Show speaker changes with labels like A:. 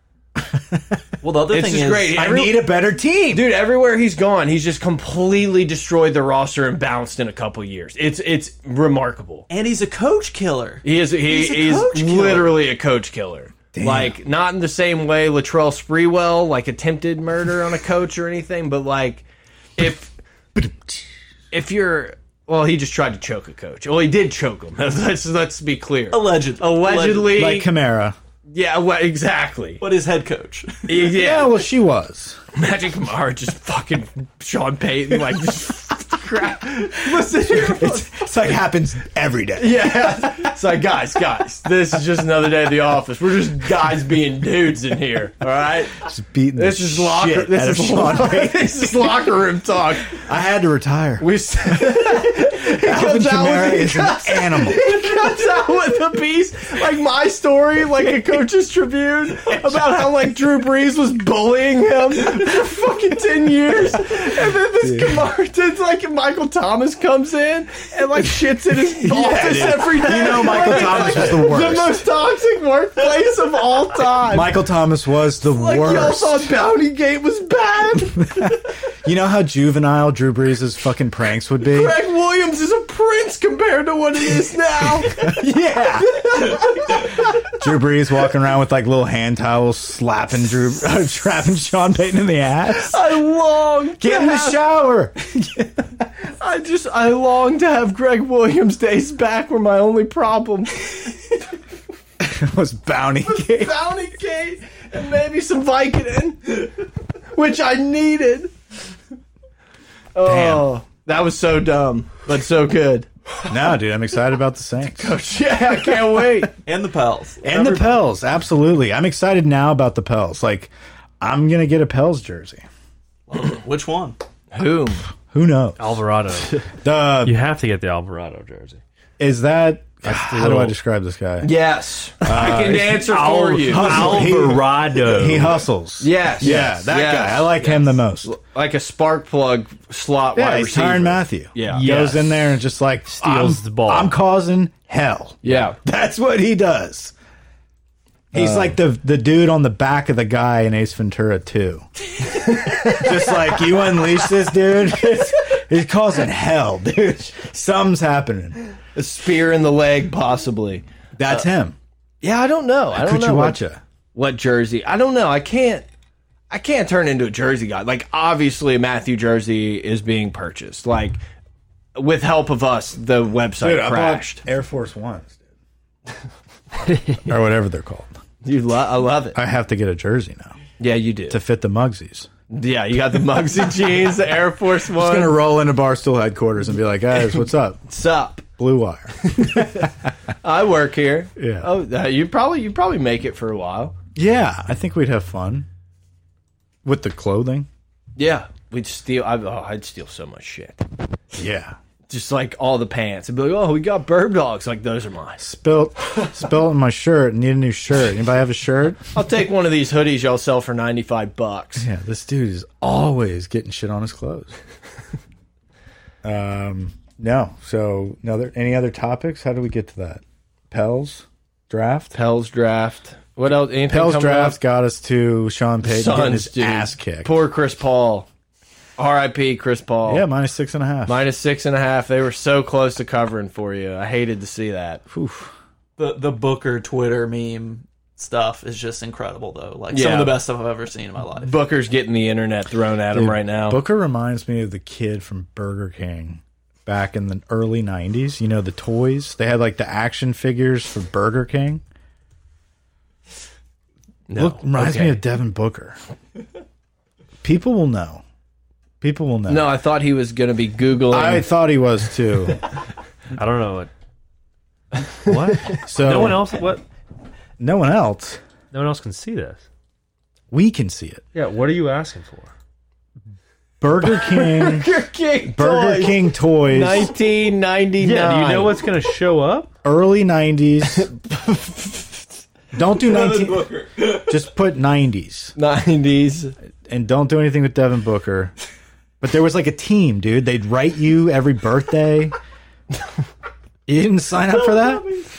A: Well, the other
B: It's
A: thing
B: just
A: is,
B: great.
C: I
B: Every-
C: need a better team.
B: Dude, everywhere he's gone, he's just completely destroyed the roster and bounced in a couple years. It's it's remarkable.
A: and he's a coach killer.
B: He is he
A: He's a
B: is
A: coach killer.
B: literally a coach killer. Like not in the same way Latrell Sprewell like attempted murder on a coach or anything, but like if if you're well, he just tried to choke a coach. Well, he did choke him. Let's let's be clear.
A: Allegedly.
B: allegedly,
C: Like Kamara.
B: yeah, well, exactly.
A: But his head coach.
B: Yeah,
C: Yeah, well, she was.
B: Magic Kamara just fucking Sean Payton like just crap. Listen here,
C: It's like happens every day.
B: Yeah. It's like, guys, guys, this is just another day at the office. We're just guys being dudes in here. All right.
C: Just beating the
B: This is
C: shit
B: locker. This
C: out of
B: is,
C: Sean
B: locker
C: Payton.
B: this is locker room talk.
C: I had to retire.
B: We s- he
C: Alvin
B: comes
C: Kamara
B: out with
C: is an animal.
B: he comes out with a piece like my story, like a Coach's Tribune, about how like Drew Brees was bullying him for fucking ten years, and then this Kamara, it's like Michael Thomas comes in and like shits in his office
C: dude.
B: every day.
C: You know Michael
B: Like,
C: Thomas
B: it's
C: was the worst.
B: most toxic workplace of all time.
C: Michael Thomas was the
B: like y'all
C: worst.
B: thought Bounty Gate was bad.
C: You know how juvenile Drew Brees' fucking pranks would be?
B: Greg Williams is a prince compared to what he is now.
C: Yeah. Drew Brees walking around with like little hand towels, slapping Drew, uh, trapping Sean Payton in the ass.
B: I long
C: Get in the shower.
B: I just I long to have Greg Williams days back were my only problem.
C: It was bounty. Gate.
B: Bounty Gate and maybe some Vicodin, which I needed. Oh, that was so dumb, but so good.
C: No, dude, I'm excited about the Saints
B: Yeah, I can't wait.
A: and the Pels.
C: and the Pels. Absolutely, I'm excited now about the Pels. Like, I'm gonna get a Pels jersey.
A: Which one?
B: Whom?
C: Who knows?
D: Alvarado.
C: The
D: you have to get the Alvarado jersey.
C: is that. How do I
D: little-
C: describe this guy?
B: Yes, I
C: Uh,
B: can answer for you.
C: Hustle. He-
D: Alvarado.
C: He hustles.
B: Yes,
C: Yeah, that
B: yes,
C: guy. I like him the most.
B: like a spark plug slot
C: Yeah,
B: wide
C: he's
B: receiver.
C: Tyron Matthew.
B: Yeah.
C: Goes
D: Yes.
C: in there and just like
D: Steals
C: I'm-
D: the ball.
C: I'm causing hell.
B: Yeah,
C: That's what he does. He's
B: Uh.
C: like the the dude on the back of the guy in Ace Ventura 2. Just like you unleash this dude, it's- he's causing hell, dude. Something's happening.
B: a spear in the leg, possibly.
C: That's him.
B: Yeah, I don't know. I don't
C: Could
B: know.
C: you
B: what-
C: watch it?
B: what jersey. I don't know. I can't. I can't turn into a jersey guy. Like obviously, a Matthew jersey is being purchased. Like with help of us, the website crashed.
C: Air Force Ones, dude. or whatever they're called.
B: You lo I love it.
C: I have to get a jersey now
B: Yeah, you do.
C: to fit the Mugsies.
B: Yeah, you got the Muggsy jeans, the Air Force
C: I'm
B: One.
C: gonna roll into Barstool headquarters and be like, guys, what's up?
B: What's up?
C: Blue Wire.
B: I work here.
C: Yeah.
B: Oh, uh, you probably you probably make it for a while.
C: Yeah, I think we'd have fun with the clothing.
B: Yeah. We'd steal. I, oh, I'd steal so much shit.
C: Yeah.
B: Just like all the pants. I'd be like, oh, we got bird dogs. Like those are mine.
C: Spilt, spilt in my shirt. Need a new shirt. Anybody have a shirt?
B: I'll take one of these hoodies y'all sell for ninety five bucks.
C: Yeah, this dude is always getting shit on his clothes. um, no. So, no, there, any other topics? How do we get to that? Pels draft.
B: Pell's draft. What else? Anything
C: Pels
B: coming
C: draft
B: up?
C: got us to Sean Payton getting
B: Suns,
C: his
B: dude.
C: ass kicked.
B: Poor Chris Paul. R.I.P. Chris Paul.
C: yeah, minus six and a half.
B: Minus six and a half. They were so close to covering for you. I hated to see that.
A: The the Booker Twitter meme stuff is just incredible though. Like some
B: Yeah.
A: of the best stuff I've ever seen in my life.
B: Booker's getting the internet thrown at him right now.
C: Booker reminds me of the kid from Burger King back in the early 90s. You know, the toys? They had like the action figures for Burger King.
B: no.
C: Look, reminds
B: Okay.
C: me of Devin Booker. People will know. People will know.
B: No, I thought he was going to be Googling.
C: I thought he was too.
D: I don't know what.
C: what? So
D: No one else. What?
C: No one else.
D: No one else can see this.
C: We can see it.
D: Yeah. What are you asking for?
C: Burger King.
B: Burger King.
C: Burger
B: toys.
C: King toys.
B: 1999.
D: Yeah. Do you know what's going to show up?
C: early 90s. don't do 19
B: Booker.
C: just put 90s
B: 90s.
C: and don't do anything with Devin Booker. But there was like a team, dude. They'd write you every birthday. You didn't sign up for that?